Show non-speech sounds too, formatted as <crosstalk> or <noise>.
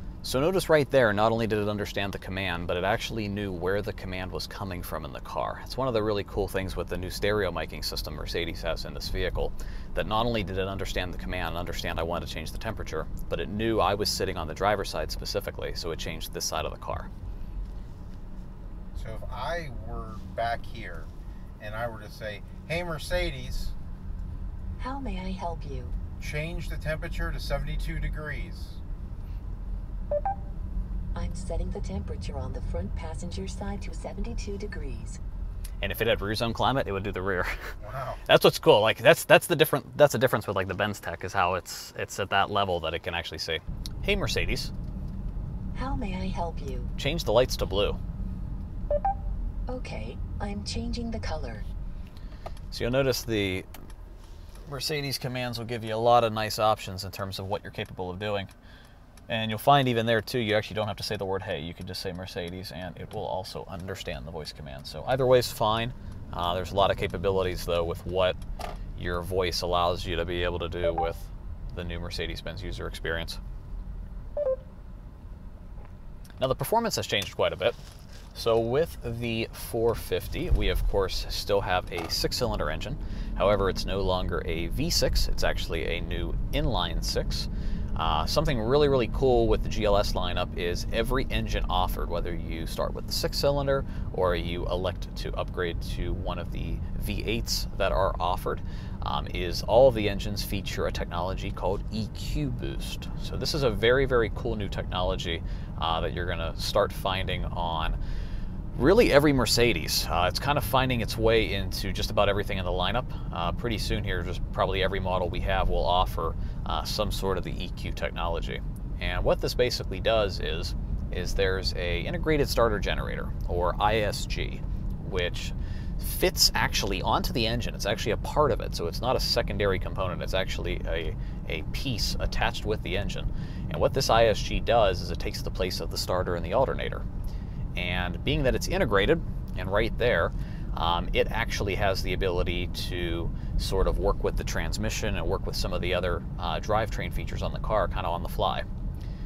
So notice right there, not only did it understand the command, but it actually knew where the command was coming from in the car. It's one of the really cool things with the new stereo miking system Mercedes has in this vehicle, that not only did it understand the command and understand I wanted to change the temperature, but it knew I was sitting on the driver's side specifically, so it changed this side of the car. So if I were back here and I were to say, hey Mercedes, How may I help you? change the temperature to 72 degrees. I'm setting the temperature on the front passenger side to 72 degrees. And if it had rear zone climate, it would do the rear. <laughs> Wow. that's what's cool. Like that's that's the different that's the difference with like the Benz Tech is how it's it's at that level that it can actually say, "Hey Mercedes, How may I help you? change the lights to blue." Okay, I'm changing the color. So you'll notice the Mercedes commands will give you a lot of nice options in terms of what you're capable of doing. And you'll find even there too, you actually don't have to say the word hey, you can just say Mercedes and it will also understand the voice command. So either way is fine. Uh, there's a lot of capabilities though with what your voice allows you to be able to do with the new Mercedes-Benz user experience. Now the performance has changed quite a bit. So with the 450, we of course still have a six-cylinder engine. However, it's no longer a V6, it's actually a new inline six. Uh, something really, really cool with the GLS lineup is every engine offered, whether you start with the six cylinder or you elect to upgrade to one of the V8s that are offered, um, is all of the engines feature a technology called EQ Boost. So, this is a very, very cool new technology uh, that you're going to start finding on really every Mercedes. Uh, it's kind of finding its way into just about everything in the lineup. Uh, pretty soon here, just probably every model we have will offer uh, some sort of the EQ technology. And what this basically does is, is there's a integrated starter generator, or ISG, which fits actually onto the engine. It's actually a part of it, so it's not a secondary component. It's actually a, a piece attached with the engine. And what this ISG does is it takes the place of the starter and the alternator. And being that it's integrated and right there, um, it actually has the ability to sort of work with the transmission and work with some of the other uh, drivetrain features on the car kind of on the fly.